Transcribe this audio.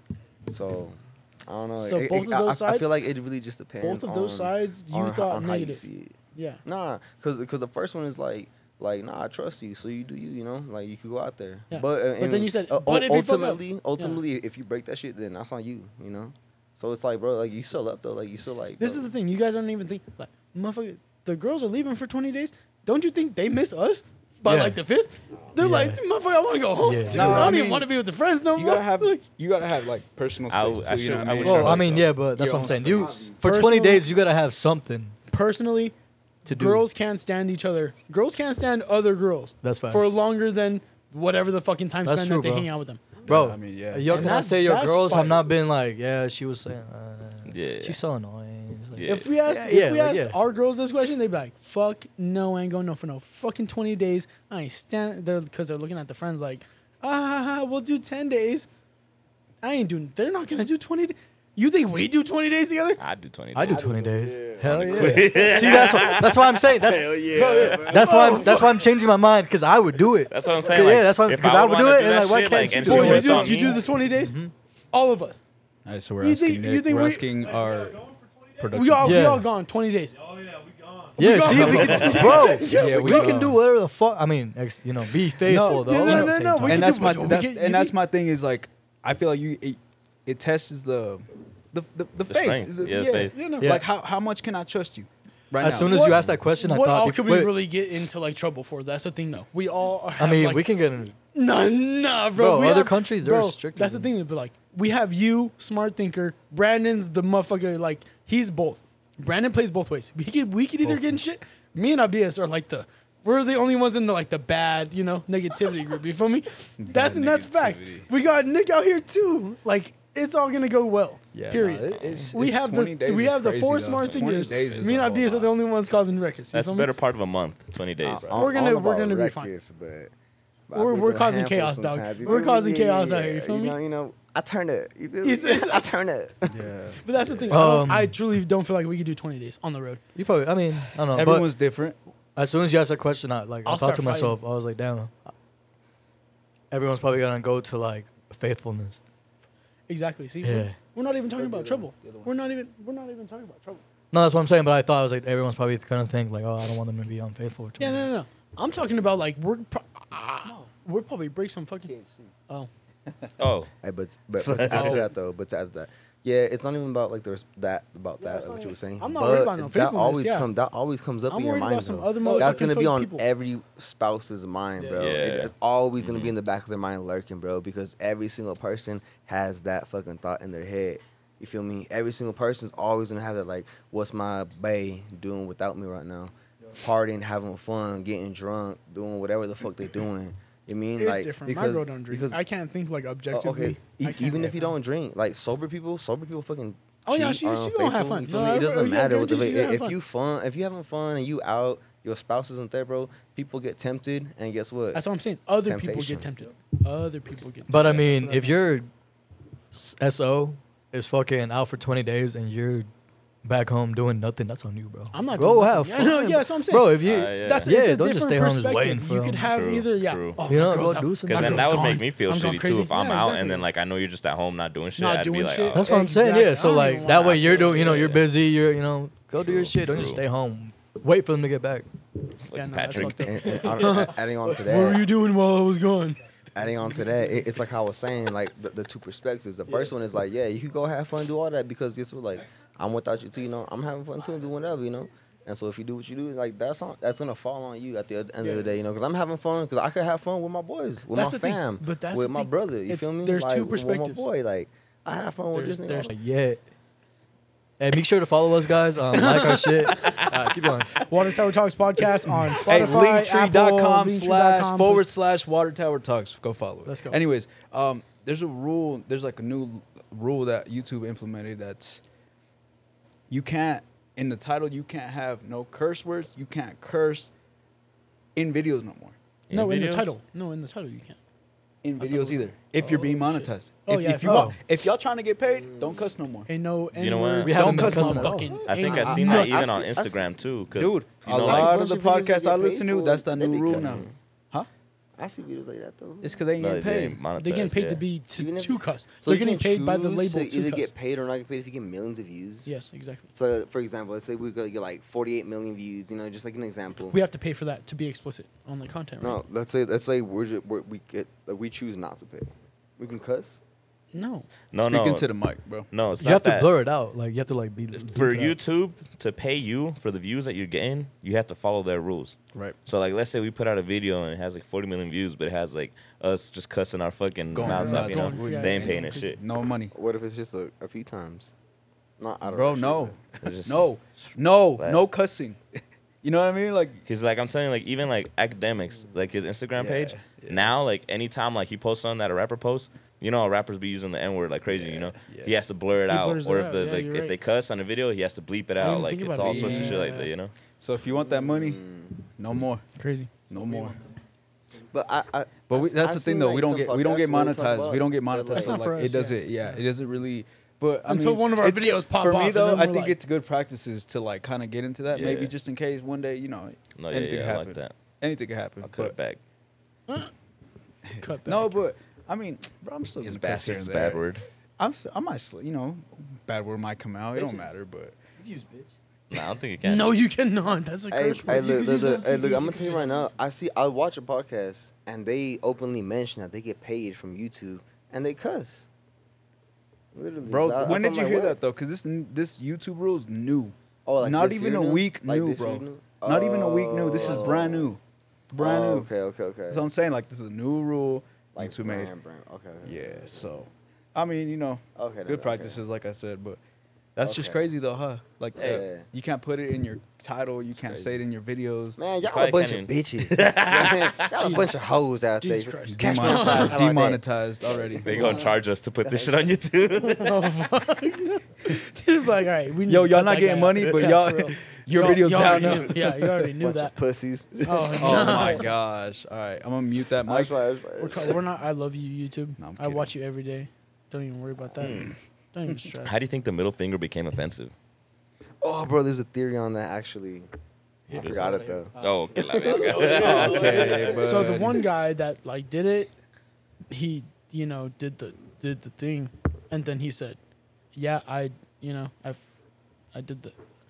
So I don't know. So it- it- both of I- those I, I sides- feel like it really just depends. Both of those on- sides, you on ho- thought on how you negative. see it. Yeah. Nah, cause 'cause the first one is like like nah, I trust you, so you do you, you know, like you could go out there. Yeah. But uh, But then and you said, u- "But if you fuck up." ultimately, Yeah. ultimately, if you break that shit, then that's on you, you know. So it's like, bro, like you still up though, like you still like. This is bro, the thing. You guys don't even think like motherfucker. The girls are leaving for twenty days. Don't you think they miss us by Yeah. like the fifth? They're Yeah. like, motherfucker, I want to go home. Yeah. dude. Nah, I don't I even mean, want to be with the friends no You more. gotta have Like, you gotta have like personal I space. w- I too, you know should- I what mean? would Well, sure I hope mean, so. yeah, but that's Your what I'm own saying. You space. for Personally- 20 days, you gotta have something. personally, To do. girls can't stand each other. Girls can't stand other girls. That's facts. for longer than whatever the fucking time That's span true, that they bro. hang out with them. Bro, I mean, yeah. Y'all And cannot that- say your that's girls fire. have not been like, yeah, she was saying, uh, Yeah. she's so annoying. It's like- Yeah. If we asked, Yeah, if yeah, we like, asked yeah. our girls this question, they'd be like, "Fuck no, I ain't going no for no fucking twenty days. I ain't stand there because they're looking at the friends like, ah, we'll do ten days. I ain't doing. They're not gonna do twenty. da- You think we do twenty days together? I do twenty. I do days. 20 days. Hell yeah. See, that's why, that's why I'm saying. That's, Hell yeah. That's why I'm, that's why I'm changing my mind because I would do it. That's what I'm saying. Yeah, like, that's why- if 'cause I would do wanna it, and, that like, why shit, can't she and do she it? Boy, you worked do. on You me, do the twenty days. Mm-hmm. All of us. All right, so we're You asking think- you Nick- think we're we- asking our production. We all we Oh, Yeah. all gone twenty days. Yeah, got- see, if we can, bro, Yeah, we, we can got- do whatever the fuck. I mean, ex, you know, be faithful No, though. no, you no, know, no, same no, time. we and can that's do my what you- we that's, can- you and that's can- my thing is like I feel like you it, it tests the the the, the, faith. strength. The- Yeah, the faith. you know, Yeah. Like how, how much can I trust you? Right as now. soon as What- you asked that question, I what thought. all bec- could we wait, really get into like trouble for? That's the thing, though. We all. I Have, mean, like, we can get. in Nah, nah, bro. Bro, we other have- countries, they're stricter That's the than- thing. But like, we have you, smart thinker. Brandon's the motherfucker. Like, he's both. Brandon plays both ways. We could we could either get in shit. Me and Abdias are like the we're the only ones in the like the bad you know negativity group. You feel me? That's and that's facts. negativity. We got Nick out here too. Like, it's all gonna go well. Yeah, period. nah, it- it's- we it's have 20 the days we is have the crazy, four though. smart 20 thinkers. days is Me a and Abdias whole are the lot. only ones causing records. You That's feel me? Uh, better part of a month. Twenty days. I- I We're don't gonna- know we're about gonna be fine. reckless, but- but I We're- be we're doing causing handful chaos, dog. sometimes, you We're feel me? causing Yeah, chaos yeah, out here, you yeah. feel me? know, you know, I turned it. You feel It's- me? it's- I turned it. yeah. But that's the thing. I, don't- Um, I truly don't feel like we could do 20 days on the road. You probably. I mean, I don't know. But Everyone's different. as soon as you asked that question, I like. I'll I thought start to myself, I was like, damn. Everyone's probably gonna go to like faithfulness. Exactly. See, Yeah. we're not even talking about trouble. We're not even we're not even talking about trouble. No, that's what I'm saying. But I thought I was like, everyone's probably gonna think like, oh, I don't want them to be unfaithful. to Yeah, me. no, no, no. I'm talking about like we're pro- ah, we're probably break some fucking. Oh, Oh, Hey, but but, but to answer that though, but to answer that, yeah, it's not even about like there's that about Yeah, that it's like not what you even- were saying. I'm not but worried about no that faithfulness, always yeah. come that always comes up I'm in your worried about mind. some though. other That's motherfucking gonna be fake on people. every spouse's mind, bro. It- Yeah. Mm-hmm. it's always gonna be in the back of their mind lurking, bro, because every single person has that fucking thought in their head. You feel me? Every single person's always gonna have that like, what's my bae doing without me right now? Partying, having fun, getting drunk, doing whatever the fuck they're doing. You mean it's like different. My girl don't drink. because- I can't think like Oh, objectively. E- I can't even think. if you don't drink, like sober people, sober people fucking. Oh, yeah, cheat, she's- are she gonna have unfaithful, fun. you feel No, me? I- it I doesn't matter what the guarantee she's gonna if, have if you fun, if you having fun and you out, your spouse isn't there, bro. People get tempted, and guess what? That's what I'm saying. Other people Temptation. get tempted. Other people get. But I tempted. That's mean, what if I'm saying. your s- SO is fucking out for 20 days and you're back home doing nothing, that's on you, bro. I'm not Go doing have nothing. Yeah, I know, fun. yeah, that's what I'm saying. Bro, if you Uh, yeah. That's yeah, don't it's a different just stay home perspective. just waiting for you them. could have True, either yeah. true. Oh, You my know, girl's go out. do My Because something. then girl's that would gone. make me feel I'm going shitty crazy. too if I'm Yeah, out and exactly. then like I know you're just at home not doing shit. Not I'd doing be like, shit. oh, That's what I'm saying. Yeah. So Exactly. I don't like even that wanna way you're doing. You know, Yeah. you're busy. You're you know, go do your True, shit. Don't just true. stay home. Wait for them to get back. fucking Yeah, no, that's Patrick. fucked up. And, and I- adding on to that, What were you doing while I was gone? adding on to that, it, it's like I was saying, like the, the two perspectives. The first one is like, yeah, you could go have fun, do all that because guess what? Like, I'm without you too. You know, I'm having fun too, do whatever. You know. And so if you do what you do, like that's on, that's gonna fall on you at the end of the day, you know. Because I'm having fun, because I could have fun with my boys, with That's my the thing, fam, but that's with the my thing, brother. You it's- feel me? there's two Like, With perspectives. my boy, like I have fun There's- with this there's- nigga. Like, yeah. Hey, make sure to follow us, guys. Um, like our shit. Uh, keep going. Water Tower Talks podcast on Hey, Spotify, Apple, linktree.com linktree.com, slash forward please. slash water tower talks. Go follow it. Let's go. Anyways, um, there's a rule. There's like a new rule that YouTube implemented that's you can't, in the title, you can't have no curse words. You can't curse in videos no more. No, in the videos? title. No, in the title you can't. In thought it was videos either. like- If you're being Oh, shit. monetized. Oh, if, yeah, if, if you you- want, if y'all trying to get paid, don't cuss no more. Ain't no N You know what? words. We Don't haven't been cuss cussing at all. motherfucking. I think N I've I- seen I- that I've even on seen- I've Instagram too. 'cause, Dude, you a know, like- lot of the Bunch of videos that podcasts I get listen paid to, for, that's the they new be rule now. cussing. Huh? I see videos like that though. It's because they ain't no, getting they paid. ain't monetized. They're getting paid yeah. to be to, Even if- to cuss. So They're you getting can paid by the choose label to either to cuss. get paid or not get paid if you get millions of views. Yes, exactly. So, for example, let's say we could get like 48 million views, you know, just like an example. We have to pay for that to be explicit on the content. Right? no, let's say let's say we're just, we're, we get like, we choose not to pay. We can cuss. No. No, Speaking no, to the mic, bro. no. It's you not have to that. blur it out. Like you have to like be for beep it out. YouTube to pay you for the views that you're getting, you have to follow their rules. Right. So like, let's say we put out a video and it has like 40 million views, but it has like us just cussing our fucking Going mouths nuts. up. You know, Going- yeah, they ain't yeah, paying yeah. a shit. No money. What if it's just a, a few times? Not I don't Bro, actually no. know. It's just- No. No. Flat. No cussing. You know what I mean? Like Cause like I'm telling you, like even like academics, like his Instagram Yeah, page now, like anytime like he posts something that a rapper posts, you know, how rappers be using the N word like crazy. you know, yeah. he has to blur it He out, blurs or it if the out, yeah, like you're if right. they cuss on a video, he has to bleep it didn't out. even Like think it's about all it. sorts of shit like Yeah. that. You know, so if you want that money, no more. Crazy. No more. But I, I But we, I've- that's I've the thing seen, though. like, we don't some get we don't get podcasts where they talk monetized. We about don't get that, monetized. like, so, not like, for it us, doesn't. Yeah. yeah. it doesn't really. But I Until mean, one of our it's- videos pop for off me and though, then I we're think like- it's good practices to like kind of get into that. Yeah, Maybe yeah. just in case one day you know no, yeah, anything could yeah, I happen. like that. Anything could happen. I'll cut it but- back. Cut back. No, but I mean, bro, I'm still Is gonna cuss here bastard's a and bad there. word. I'm s- I might sl- you know bad word might come out. It don't Bitches. matter, but No, I don't think it can. no, you cannot. That's a Hey, curse hey, word. You look, could look, use look, that hey, on look, TV. I'm gonna tell you right now. I see. I watch a podcast and they openly mention that they get paid from YouTube and they cuss. Literally, Bro, So I- I when felt did you like, hear what? that though? Because this n- this YouTube rule's new. Oh, like not this even year a new? week Like new, this year bro. new? Not even a week new. This is Oh. brand new, brand Oh, new. Okay, okay, okay. So I'm saying like this is a new rule like YouTube made. brand, brand. Okay. okay. Yeah. So, I mean, you know, Okay. then, good okay. practices, like I said, but. That's just Okay. crazy though, huh? Like, Yeah. uh, you can't put it in your title. You can't say it in your videos. Man, y'all probably a bunch can't of bitches. y'all a bunch of hoes out there. Jesus Christ. Catch me Demon- outside. How about that? demonetized already. They gonna charge us to put this shit on YouTube. Oh, fuck. Dude, like, all right, we need Yo, to y'all cut not that getting guy money, out. but Yeah, y'all, for real. your Y'all- videos y'all down already now. knew- Yeah, you already knew Bunch that. of pussies. Oh, no. Oh my gosh! All right, I'm gonna mute that That's mic. why- that's why- We're, co- we're not. I love you, YouTube. No, I'm Hmm. I watch you every day. Don't even worry about that. Don't even stress. How do you think the middle finger became offensive? Oh, bro, there's a theory on that actually. I us forgot it though. Oh, que la verga. Okay, so the bud. one guy that like did it, he you know did the did the thing, and then he said, "Yeah, I you know I, f- I did the,